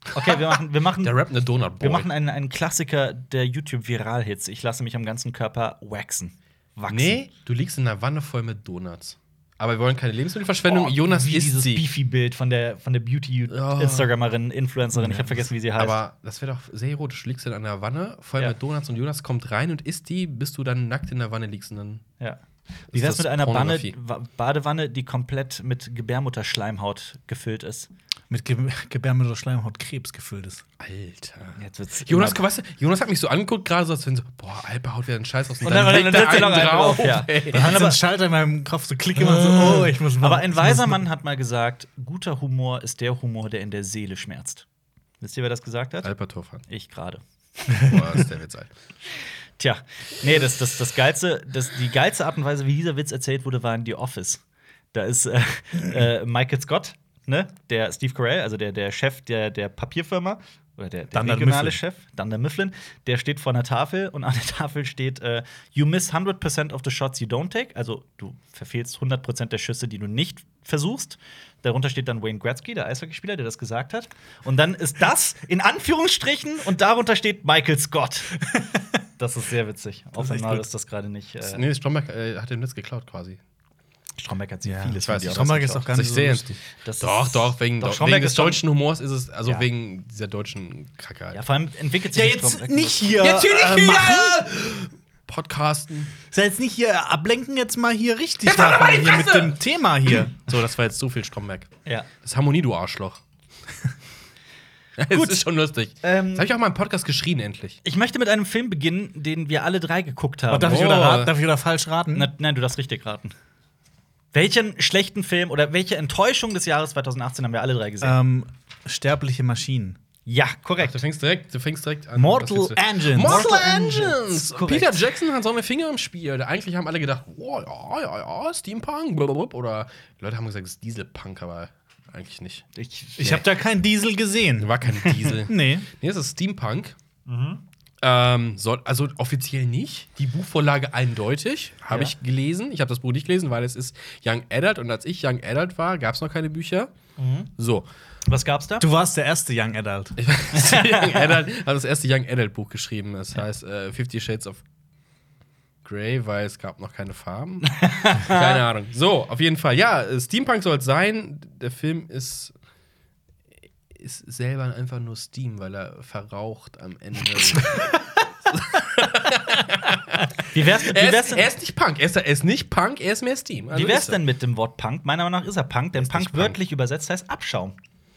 Okay, wir machen, wir machen, Der rappt eine Donut wir machen einen, einen Klassiker der YouTube-Viral-Hits. Ich lasse mich am ganzen Körper waxen. Wachsen. Nee, du liegst in einer Wanne voll mit Donuts. Aber wir wollen keine Lebensmittelverschwendung. Jonas wie isst dieses sie. Beefy-Bild von der, von der Beauty-Instagramerin, Influencerin. Ich habe vergessen, wie sie heißt. Aber das wäre doch sehr erotisch. Du liegst in einer Wanne voll Ja. mit Donuts und Jonas kommt rein und isst die, bis du dann nackt in der Wanne liegst. Und dann ja. Wie wär's das mit einer Banne, Pornografie? Wa- Badewanne, die komplett mit Gebärmutterschleimhaut gefüllt ist? Mit Ge Gebärmutter Schleimhaut Krebs gefüllt ist. Alter. Jetzt wird's Jonas, immer- guck, weißt du, Jonas hat mich so angeguckt, gerade so, als wenn so, boah, Alpa haut wieder einen Scheiß aus. Und dann- dann- legt dann er setzt er einen noch einen drauf, ja. ey. Dann Dann hat so aber- einen Schalter in meinem Kopf so klick gemacht, so, oh, ich muss Äh. Aber ein weiser Mann hat mal gesagt, guter Humor ist der Humor, der in der Seele schmerzt. Wisst ihr, wer das gesagt hat? Alpa Torfan. Ich gerade. Boah, ist der Witz, Alter. Tja, nee, das, das, das geilste, das, die geilste Art und Weise, wie dieser Witz erzählt wurde, war in The Office. Da ist äh, äh, Michael Scott, ne, der Steve Carell, also der, der Chef der, der Papierfirma oder der, der Dunder regionale Mifflin. Chef, Dunder Mifflin, der steht vor einer Tafel und an der Tafel steht äh, You miss 100% of the shots you don't take, also du verfehlst 100% der Schüsse, die du nicht versuchst. Darunter steht dann Wayne Gretzky, der Eishockeyspieler, der das gesagt hat. Und dann ist das in Anführungsstrichen und darunter steht Michael Scott. Das ist sehr witzig. ist echt Offenbar gut. ist das gerade nicht. Äh, Nee, Stromberg äh, hat den Netz geklaut quasi. Stromberg hat sie Ja, vieles ich weiß von dir nicht. Stromberg rausgeklaut. ist auch gar nicht ich so sehen. lustig. Das Doch, ist- doch, wegen, Doch, doch, Stromberg wegen des ist schon- deutschen Humors ist es, also Ja. wegen dieser deutschen Kacke halt. Ja, vor allem entwickelt sich Stromberg. hier. Jetzt hier nicht äh, hier, machen. Podcasten. Sei jetzt nicht hier äh, ablenken, jetzt mal hier richtig machen, hier mit dem Thema hier. So, das war jetzt so viel Stromberg. Ja. Das ist Harmonie, du Arschloch. Gut. ist schon lustig. Ähm, das habe ich auch mal im Podcast geschrien, endlich. Ich möchte mit einem Film beginnen, den wir alle drei geguckt haben. Aber darf, ich Oh. wieder raten, darf ich wieder falsch raten? Na, nein, du darfst richtig raten. Welchen schlechten Film oder welche Enttäuschung des Jahres 2018 haben wir alle drei gesehen? Ähm, sterbliche Maschinen. ja, Ach, korrekt. du fängst direkt, du fängst direkt an. Mortal Was willst du? Engines. Mortal, Mortal Engines. korrekt. Peter Jackson hat so eine Finger im Spiel. Eigentlich haben alle gedacht, oh, ja, ja, ja, Steampunk, blablabla. Oder die Leute haben gesagt, es ist Dieselpunk, aber eigentlich nicht. Ich, Ich habe da keinen Diesel gesehen. War kein Diesel. Nee. Mhm. Nee, es ist Steampunk. Ähm, soll, also offiziell nicht. Die Buchvorlage eindeutig, habe Ja. ich gelesen. Ich habe das Buch nicht gelesen, weil es ist Young Adult und als ich Young Adult war, gab es noch keine Bücher. Mhm. So. Was gab's da? Du warst der erste Young Adult. Ich weiß, Young Adult hat das erste Young Adult Buch geschrieben. Das heißt äh, Fifty Shades of Grey, weil es gab noch keine Farben. keine Ahnung. So, auf jeden Fall. Ja, äh, Steampunk soll es sein. Der Film ist ist selber einfach nur Steam, weil er verraucht am Ende. Wie wär's, wie er, wär's ist, er denn, ist nicht Punk. Er ist, er ist nicht Punk, er ist mehr Steam. Also wie wär's ist er. denn mit dem Wort Punk? Meiner Meinung nach ist er Punk, denn Punk nicht Punk. wörtlich übersetzt heißt Abschaum.